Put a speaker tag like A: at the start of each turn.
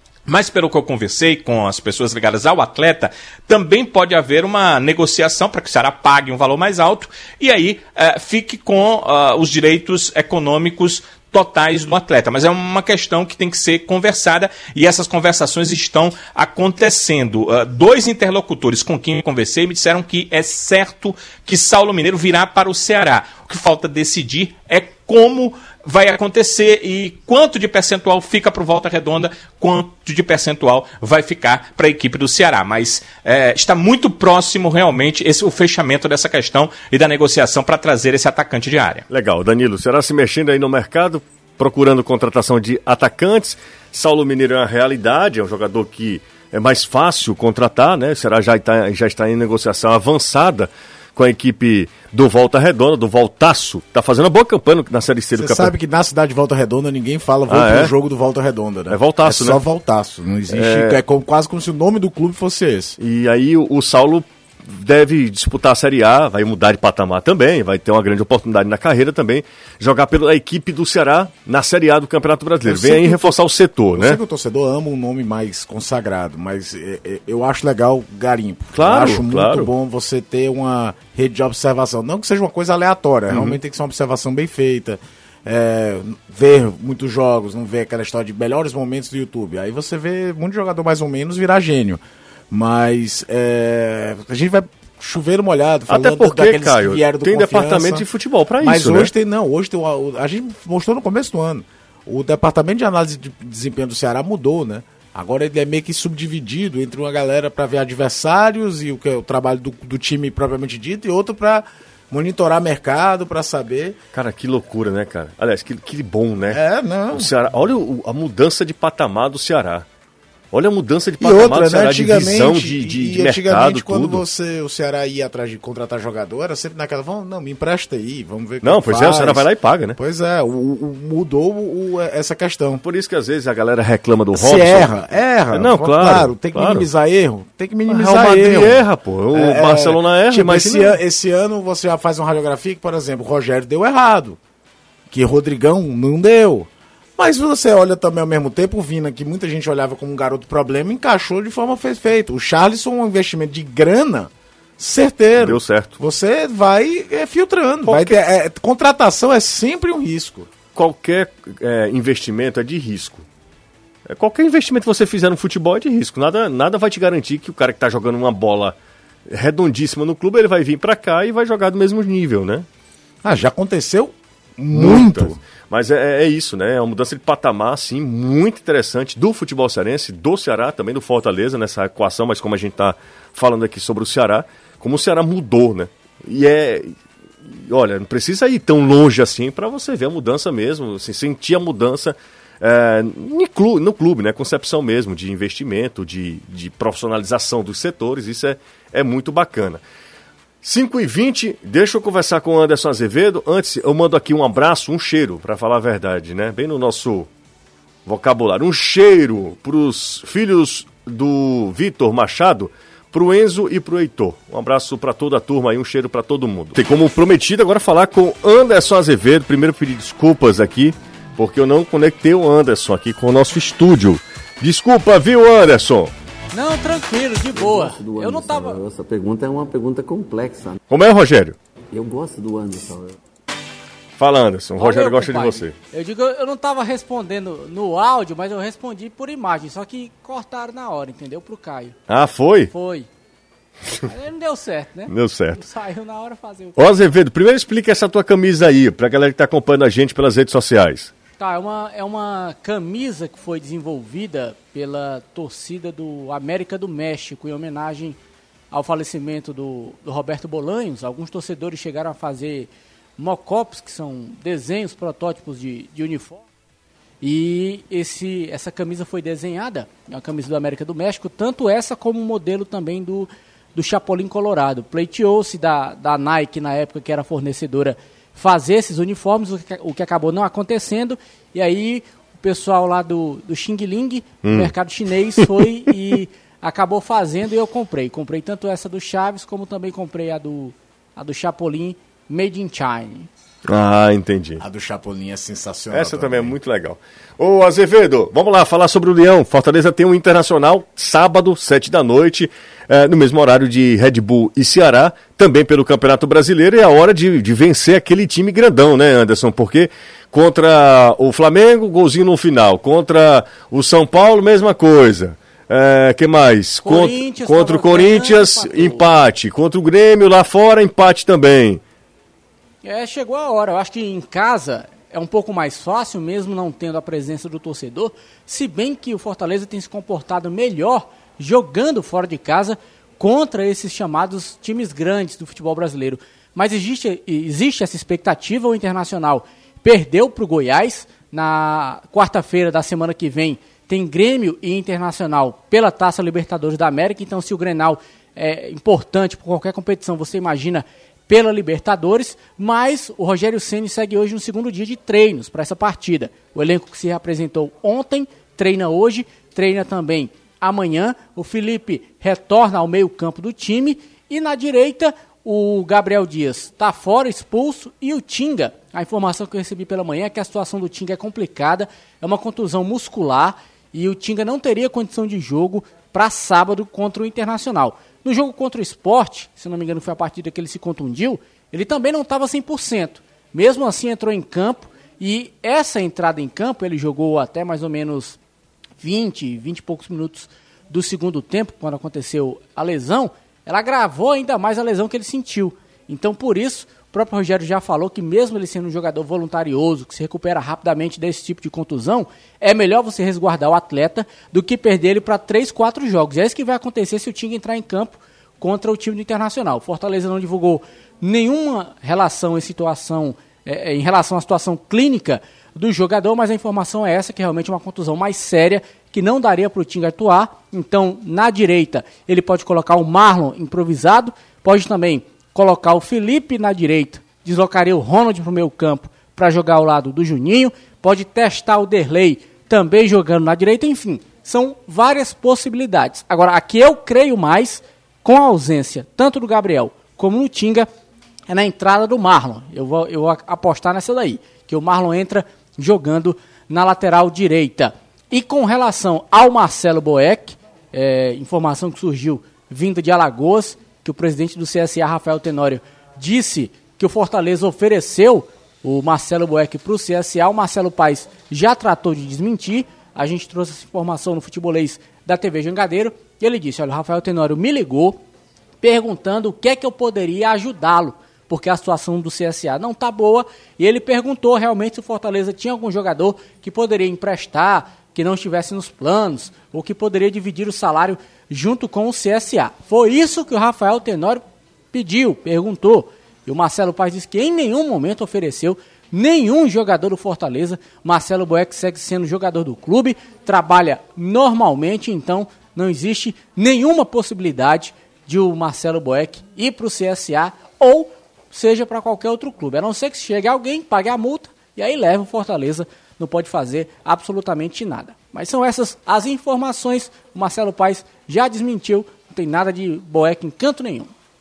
A: Mas pelo que eu conversei com as pessoas ligadas ao atleta, também pode haver uma negociação para que o Ceará pague um valor mais alto e aí uh, fique com uh, os direitos econômicos totais do atleta. Mas é uma questão que tem que ser conversada e essas conversações estão acontecendo. Uh, dois interlocutores com quem eu conversei me disseram que é certo que Saulo Mineiro virá para o Ceará. O que falta decidir é como vai acontecer e quanto de percentual fica para o Volta Redonda, quanto de percentual vai ficar para a equipe do Ceará. Mas é, está muito próximo realmente esse, o fechamento dessa questão e da negociação para trazer esse atacante de área.
B: Legal, Danilo, será se mexendo aí no mercado, procurando contratação de atacantes. Saulo Mineiro é uma realidade, é um jogador que é mais fácil contratar, né? Será já está, já está em negociação avançada com a equipe do Volta Redonda, do Voltaço. Tá fazendo uma boa campanha na Série C do
C: Campeonato. Você sabe que na cidade de Volta Redonda ninguém fala vou ah, pro é? jogo do Volta Redonda, né?
B: É Voltaço,
C: é
B: né?
C: só Voltaço. Não existe. É, é como, quase como se o nome do clube fosse esse.
B: E aí o, o Saulo deve disputar a Série A, vai mudar de patamar também, vai ter uma grande oportunidade na carreira também, jogar pela equipe do Ceará na Série A do Campeonato Brasileiro. Vem aí reforçar o setor,
C: eu
B: né?
C: Eu sei que o torcedor ama um nome mais consagrado, mas é, é, eu acho legal garimpo.
B: Claro,
C: eu acho
B: claro.
C: muito bom você ter uma rede de observação. Não que seja uma coisa aleatória, uhum. realmente tem que ser uma observação bem feita. É, ver muitos jogos, não ver aquela história de melhores momentos do YouTube. Aí você vê muito jogador mais ou menos virar gênio. Mas é, a gente vai chover molhado
B: falando Até porque, Caio, tem departamento de futebol para isso,
C: Mas
B: hoje
C: né? tem não, hoje tem a gente mostrou no começo do ano. O departamento de análise de desempenho do Ceará mudou, né? Agora ele é meio que subdividido entre uma galera para ver adversários e o que é o trabalho do, do time propriamente dito e outro para monitorar mercado para saber.
B: Cara, que loucura, né, cara? Aliás, que, que bom, né?
C: É, não.
B: O Ceará, olha o, a mudança de patamar do Ceará. Olha a mudança de patamar
C: outra,
B: do Ceará,
C: né? de visão,
B: de, de, de mercado,
C: quando
B: tudo.
C: você, o Ceará ia atrás de contratar jogador, era sempre naquela, vamos, não, me empresta aí, vamos ver
B: Não, pois faz. é, o Ceará vai lá e paga, né?
C: Pois é, o, o mudou o, essa questão.
B: Por isso que às vezes a galera reclama do
C: Se Robson. erra, erra.
B: Não, claro. claro
C: tem que
B: claro.
C: minimizar erro, tem que minimizar
B: Real Madrid
C: erro.
B: erra, pô. O é, Barcelona erra,
C: tipo, mas esse, an, esse ano você já faz uma radiografia que, por exemplo, o Rogério deu errado, que Rodrigão não deu. Mas você olha também ao mesmo tempo, o Vina, que muita gente olhava como um garoto problema, encaixou de forma perfeita. O Charleston, um investimento de grana certeiro.
B: Deu certo.
C: Você vai é, filtrando. Qualquer... Vai ter, é, contratação é sempre um risco.
B: Qualquer é, investimento é de risco. É, qualquer investimento que você fizer no futebol é de risco. Nada, nada vai te garantir que o cara que está jogando uma bola redondíssima no clube, ele vai vir para cá e vai jogar do mesmo nível, né?
C: Ah, já aconteceu muito. Muitas.
B: Mas é, é, isso, né? É uma mudança de patamar, assim, muito interessante do futebol cearense, do Ceará, também do Fortaleza nessa equação, mas como a gente está falando aqui sobre o Ceará, como o Ceará mudou, né? E é. Olha, não precisa ir tão longe assim para você ver a mudança mesmo, assim, sentir a mudança é, no, clube, no clube, né? Concepção mesmo de investimento, de, de profissionalização dos setores, isso é, é muito bacana. 5 e 20 deixa eu conversar com o Anderson Azevedo. Antes, eu mando aqui um abraço, um cheiro, para falar a verdade, né? Bem no nosso vocabulário. Um cheiro para os filhos do Vitor Machado, pro Enzo e pro Heitor. Um abraço para toda a turma aí, um cheiro para todo mundo. Tem como prometido agora falar com Anderson Azevedo. Primeiro pedir desculpas aqui, porque eu não conectei o Anderson aqui com o nosso estúdio. Desculpa, viu, Anderson?
D: Não, tranquilo, de boa. Eu,
E: eu
D: não tava.
E: Essa pergunta é uma pergunta complexa.
B: Como é, Rogério?
E: Eu gosto do Anderson.
B: Fala, Anderson. O Rogério gosta compadre. de você.
D: Eu digo, eu não tava respondendo no áudio, mas eu respondi por imagem. Só que cortaram na hora, entendeu? Pro Caio.
B: Ah, foi?
D: Foi. Mas não deu certo, né?
B: Deu certo. Não
D: saiu na hora fazer o.
B: Ô, Azevedo, primeiro explica essa tua camisa aí, pra galera que tá acompanhando a gente pelas redes sociais.
D: Tá, é uma, é uma camisa que foi desenvolvida pela torcida do América do México em homenagem ao falecimento do, do Roberto Bolanhos. Alguns torcedores chegaram a fazer mock-ups, que são desenhos, protótipos de, de uniforme. E esse, essa camisa foi desenhada, é uma camisa do América do México, tanto essa como o modelo também do, do Chapolin Colorado. Pleiteou-se da, da Nike na época que era fornecedora fazer esses uniformes, o que, o que acabou não acontecendo. E aí o pessoal lá do, do Xing Ling, hum. mercado chinês, foi e acabou fazendo e eu comprei. Comprei tanto essa do Chaves como também comprei a do, a do Chapolin Made in China.
B: Ah, entendi.
C: A do Chapolin é sensacional.
B: Essa também, é também é muito legal. Ô, Azevedo, vamos lá falar sobre o Leão. Fortaleza tem um internacional sábado, sete da noite, é, no mesmo horário de Red Bull e Ceará, também pelo Campeonato Brasileiro. E é a hora de, de vencer aquele time grandão, né, Anderson? Porque contra o Flamengo, golzinho no final. Contra o São Paulo, mesma coisa. É, que mais? Contra, contra o Corinthians, empate. Contra o Grêmio lá fora, empate também.
D: É, chegou a hora. Eu acho que em casa é um pouco mais fácil, mesmo não tendo a presença do torcedor. Se bem que o Fortaleza tem se comportado melhor jogando fora de casa contra esses chamados times grandes do futebol brasileiro. Mas existe, existe essa expectativa. O Internacional perdeu para o Goiás na quarta-feira da semana que vem. Tem Grêmio e Internacional pela Taça Libertadores da América. Então, se o Grenal é importante por qualquer competição, você imagina pela Libertadores, mas o Rogério Ceni segue hoje no segundo dia de treinos para essa partida. O elenco que se apresentou ontem treina hoje, treina também amanhã. O Felipe retorna ao meio-campo do time e na direita o Gabriel Dias está fora, expulso, e o Tinga. A informação que eu recebi pela manhã é que a situação do Tinga é complicada, é uma contusão muscular e o Tinga não teria condição de jogo para sábado contra o Internacional. No jogo contra o esporte, se não me engano foi a partida que ele se contundiu, ele também não estava 100%. Mesmo assim entrou em campo e essa entrada em campo, ele jogou até mais ou menos 20, 20 e poucos minutos do segundo tempo, quando aconteceu a lesão, ela agravou ainda mais a lesão que ele sentiu. Então, por isso, próprio Rogério já falou que mesmo ele sendo um jogador voluntarioso, que se recupera rapidamente desse tipo de contusão, é melhor você resguardar o atleta do que perder ele para 3, 4 jogos. É isso que vai acontecer se o time entrar em campo contra o time do Internacional. O Fortaleza não divulgou nenhuma relação em situação, é, é, em relação à situação clínica do jogador, mas a informação é essa, que é realmente uma contusão mais séria, que não daria para o time atuar. Então, na direita, ele pode colocar o Marlon improvisado, pode também colocar o Felipe na direita, deslocaria o Ronald para o meio campo para jogar ao lado do Juninho, pode testar o Derlei também jogando na direita, enfim, são várias possibilidades. Agora, aqui eu creio mais com a ausência tanto do Gabriel como no Tinga, é na entrada do Marlon. Eu vou, eu vou apostar nessa daí, que o Marlon entra jogando na lateral direita. E com relação ao Marcelo Boeck, é, informação que surgiu vinda de Alagoas, que o presidente do CSA, Rafael Tenório, disse que o Fortaleza ofereceu o Marcelo Boeck para o CSA. O Marcelo Paes já tratou de desmentir. A gente trouxe essa informação no futebolês da TV Jangadeiro. E ele disse: Olha, o Rafael Tenório me ligou perguntando o que é que eu poderia ajudá-lo, porque a situação do CSA não está boa. E ele perguntou realmente se o Fortaleza tinha algum jogador que poderia emprestar, que não estivesse nos planos, ou que poderia dividir o salário junto com o CSA. Foi isso que o Rafael Tenório pediu, perguntou. E o Marcelo Paz disse que em nenhum momento ofereceu nenhum jogador do Fortaleza. Marcelo Boeck segue sendo jogador do clube, trabalha normalmente, então não existe nenhuma possibilidade de o Marcelo Boeck ir para o CSA ou seja para qualquer outro clube. A não ser que chegue alguém, pague a multa e aí leve o Fortaleza não pode fazer absolutamente nada. Mas são essas as informações. O Marcelo Paes já desmentiu, não tem nada de Boeck em canto nenhum.